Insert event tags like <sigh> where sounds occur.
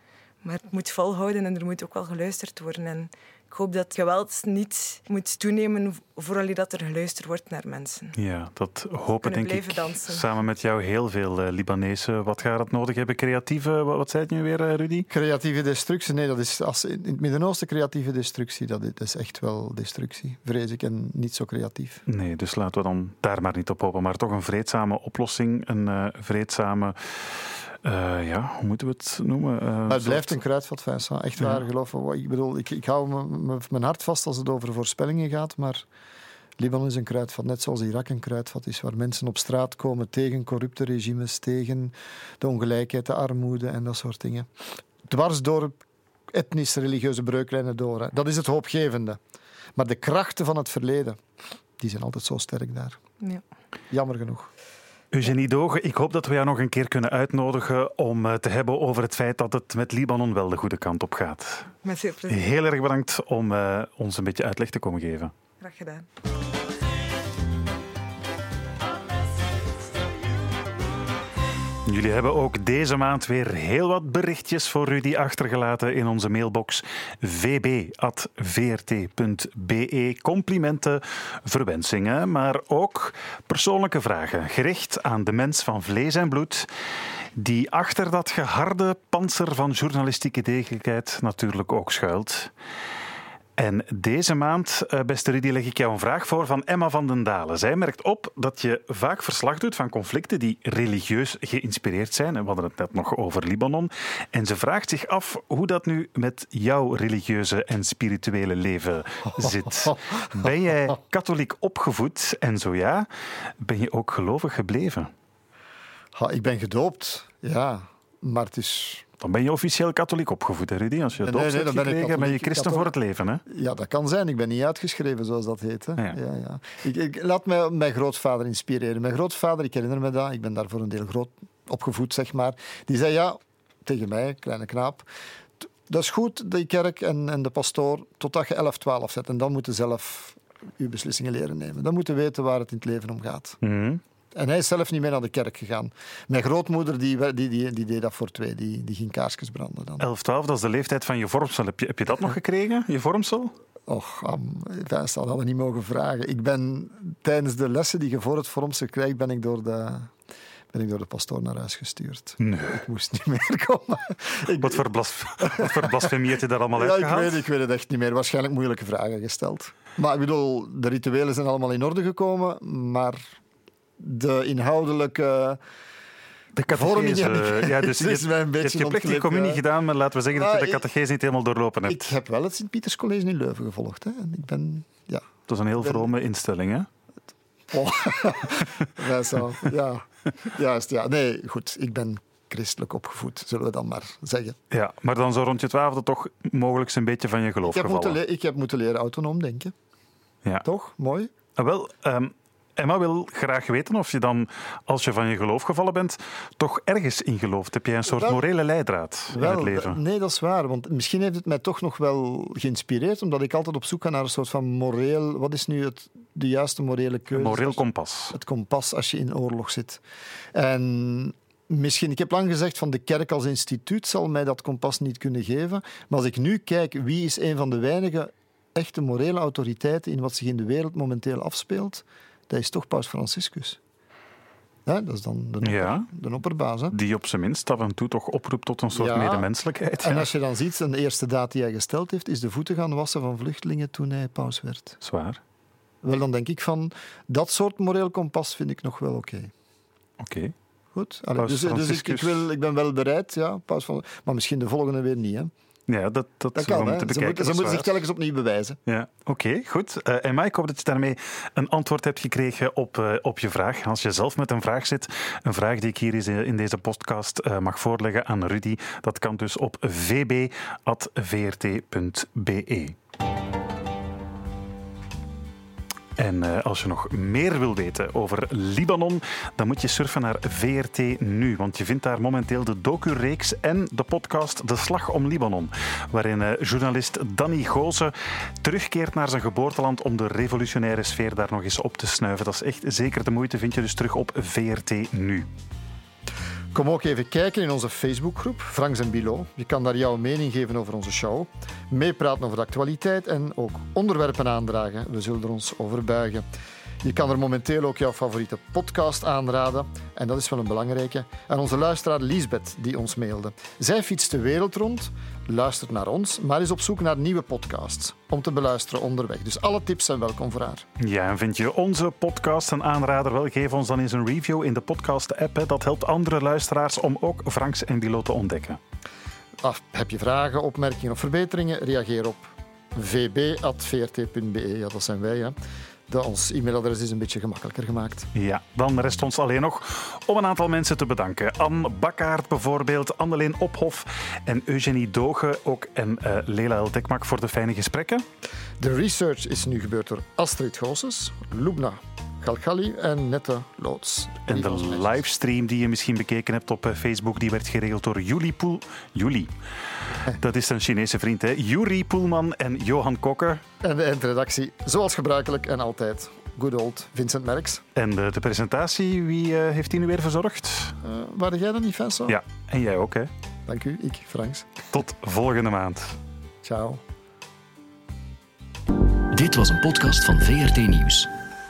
Maar het moet volhouden en er moet ook wel geluisterd worden. En ik hoop dat geweld niet moet toenemen vooral dat er geluisterd wordt naar mensen. Ja, dat hopen denk ik dansen. samen met jou heel veel eh, Libanezen. Wat gaat het nodig hebben? Creatieve, wat, wat zei het nu weer, eh, Rudy? Creatieve destructie, nee, dat is als, in het Midden-Oosten creatieve destructie, dat is, dat is echt wel destructie, vrees ik, en niet zo creatief. Nee, dus laten we dan daar maar niet op hopen. Maar toch een vreedzame oplossing, een eh, vreedzame... eh, ja, hoe moeten we het noemen? Eh, Maar het soort- blijft een kruidvat, Vincent. Echt Ja. waar, geloof me. Ik bedoel, ik, ik hou mijn hart vast als het over voorspellingen gaat, maar Libanon is een kruidvat, net zoals Irak een kruidvat is, waar mensen op straat komen tegen corrupte regimes, tegen de ongelijkheid, de armoede en dat soort dingen. Dwars door etnisch-religieuze breuklijnen door. Hè. Dat is het hoopgevende. Maar de krachten van het verleden, die zijn altijd zo sterk daar. Ja. Jammer genoeg. Eugenie Dogen, ik hoop dat we jou nog een keer kunnen uitnodigen om eh, te hebben over het feit dat het met Libanon wel de goede kant op gaat. Met veel plezier. Heel erg bedankt om eh, ons een beetje uitleg te komen geven. Graag gedaan. Jullie hebben ook deze maand weer heel wat berichtjes voor Rudy achtergelaten in onze mailbox vb.vrt.be. Complimenten, verwensingen, maar ook persoonlijke vragen gericht aan de mens van vlees en bloed die achter dat geharde panzer van journalistieke degelijkheid natuurlijk ook schuilt. En deze maand, eh, beste Rudy, leg ik jou een vraag voor van Emma van den Dalen. Zij merkt op dat je vaak verslag doet van conflicten die religieus geïnspireerd zijn. En we hadden het net nog over Libanon. En ze vraagt zich af hoe dat nu met jouw religieuze en spirituele leven <laughs> zit. Ben jij katholiek opgevoed? En zo ja, ben je ook gelovig gebleven? Ha, ik ben gedoopt, ja, maar het is Dan ben je officieel katholiek opgevoed, hè, Rudy? Als je Nee, doop nee, hebt dan ben ik gekregen, ben je christen voor het leven. Hè? Ja, dat kan zijn. Ik ben niet uitgeschreven, zoals dat heet. Hè. Ja. Ja. Ja, Ik, ik laat mij mijn grootvader inspireren. Mijn grootvader, ik herinner me dat, ik ben daar voor een deel groot opgevoed, zeg maar. Die zei ja, tegen mij, kleine knaap, "T- dat is goed, die kerk en, en de pastoor, totdat je 11, 12 zet. En dan moet je zelf je beslissingen leren nemen. Dan moet je weten waar het in het leven om gaat. Mhm. En hij is zelf niet meer naar de kerk gegaan. Mijn grootmoeder die, die, die, die deed dat voor twee. Die, die ging kaarsjes branden dan. 11, 12, dat is de leeftijd van je vormsel. Heb je, heb je dat nog gekregen, je vormsel? Och, am, dat hadden we niet mogen vragen. Ik ben tijdens de lessen die je voor het vormsel krijgt, ben ik door de, ben ik door de pastoor naar huis gestuurd. Nee. Ik moest niet meer komen. Ik, Wat voor, blas, wat voor blasfemie heb je daar allemaal <laughs> ja, ik uitgehaald? weet, ik weet het echt niet meer. Waarschijnlijk moeilijke vragen gesteld. Maar ik bedoel, de rituelen zijn allemaal in orde gekomen, maar de inhoudelijke... De catechese. heb ik- Ja, dus <laughs> je, een je hebt je plichtige ontglipt, communie ja. gedaan, maar laten we zeggen dat je de ik- catechese niet helemaal doorlopen Ik hebt. heb wel het Sint-Pieters College in Leuven gevolgd. Hè. En ik ben... Ja. Dat is een heel ben- vrome instelling, hè? Oh. <laughs> Vincent, ja. Juist, ja. Nee, goed. Ik ben christelijk opgevoed, zullen we dan maar zeggen. Ja, maar dan zo rond je twaalfde toch mogelijk een beetje van je geloof Ik heb, moeten gevallen. ik heb moeten leren autonoom denken. Ja. Toch? Mooi. Ah, Wel, ehm, Emma wil graag weten of je dan, als je van je geloof gevallen bent, toch ergens in gelooft. Heb jij een soort Wel- morele leidraad in het leven? Nee, dat is waar. Want misschien heeft het mij toch nog wel geïnspireerd, omdat ik altijd op zoek ga naar een soort van moreel... Wat is nu het, de juiste morele keuze? Moreel kompas. het kompas als je in oorlog zit. En misschien, ik heb lang gezegd van de kerk als instituut zal mij dat kompas niet kunnen geven. Maar als ik nu kijk wie is een van de weinige echte morele autoriteiten in wat zich in de wereld momenteel afspeelt, dat is toch Paus Franciscus. Ja, dat is dan de, opper, Ja. de opperbaas. Hè? Die op zijn minst af en toe toch oproept tot een soort Ja. medemenselijkheid. En als je dan ziet, een eerste daad die hij gesteld heeft, is de voeten gaan wassen van vluchtelingen toen hij paus werd. Zwaar. wel dan denk ik van dat soort moreel kompas vind ik nog wel oké. Oké. Goed. Allee, dus dus ik, ik, wil, ik ben wel bereid, ja, paus van, maar misschien de volgende weer niet. Hè. Ja, dat, dat, dat kan. Ze, moeten, ze moeten zich telkens opnieuw bewijzen. Ja, oké, goed. Uh, en Mike, ik hoop dat je daarmee een antwoord hebt gekregen op, uh, op je vraag. Als je zelf met een vraag zit, een vraag die ik hier in deze podcast uh, mag voorleggen aan Rudy, dat kan dus op vb.vrt.be. En uh, als je nog meer wil weten over Libanon, dan moet je surfen naar VRT Nu. Want je vindt daar momenteel de docu-reeks en de podcast De Slag om Libanon. Waarin uh, journalist Danny Goosen terugkeert naar zijn geboorteland om de revolutionaire sfeer daar nog eens op te snuiven. Dat is echt zeker de moeite, vind je dus terug op VRT Nu. Kom ook even kijken in onze Facebookgroep, Franks en Bilo. Je kan daar jouw mening geven over onze show, meepraten over de actualiteit en ook onderwerpen aandragen. We zullen er ons over buigen. Je kan er momenteel ook jouw favoriete podcast aanraden. En dat is wel een belangrijke. En onze luisteraar Liesbeth, die ons mailde. Zij fietst de wereld rond, luistert naar ons, maar is op zoek naar nieuwe podcasts om te beluisteren onderweg. Dus alle tips zijn welkom voor haar. Ja, en vind je onze podcast een aanrader? Wel, geef ons dan eens een review in de podcast-app. Dat helpt andere luisteraars om ook Franks en Bilo te ontdekken. Af, heb je vragen, opmerkingen of verbeteringen? Reageer op vb.vrt.be. Ja, dat zijn wij. Hè dat ons e-mailadres is een beetje gemakkelijker gemaakt. Ja, dan rest ons alleen nog om een aantal mensen te bedanken. Anne Bakkaert bijvoorbeeld, Anneleen Ophof en Eugenie Doge ook en uh, Lela El Dekmak voor de fijne gesprekken. De research is nu gebeurd door Astrid Goossens, Lubna Galgali en Nette Loods. En de livestream die je misschien bekeken hebt op eh, Facebook, die werd geregeld door Juli Poel... Juli. <laughs> Dat is een Chinese vriend, hè? Juri Poelman en Johan Kokker. En de eindredactie, zoals gebruikelijk en altijd. Good old Vincent Merks. En de, de presentatie, wie uh, heeft die nu weer verzorgd? Uh, waren jij dan niet, Vincent? Ja, en jij ook, hè? Dank u, ik, Franks. Tot volgende maand. Ciao. Dit was een podcast van VRT Nieuws.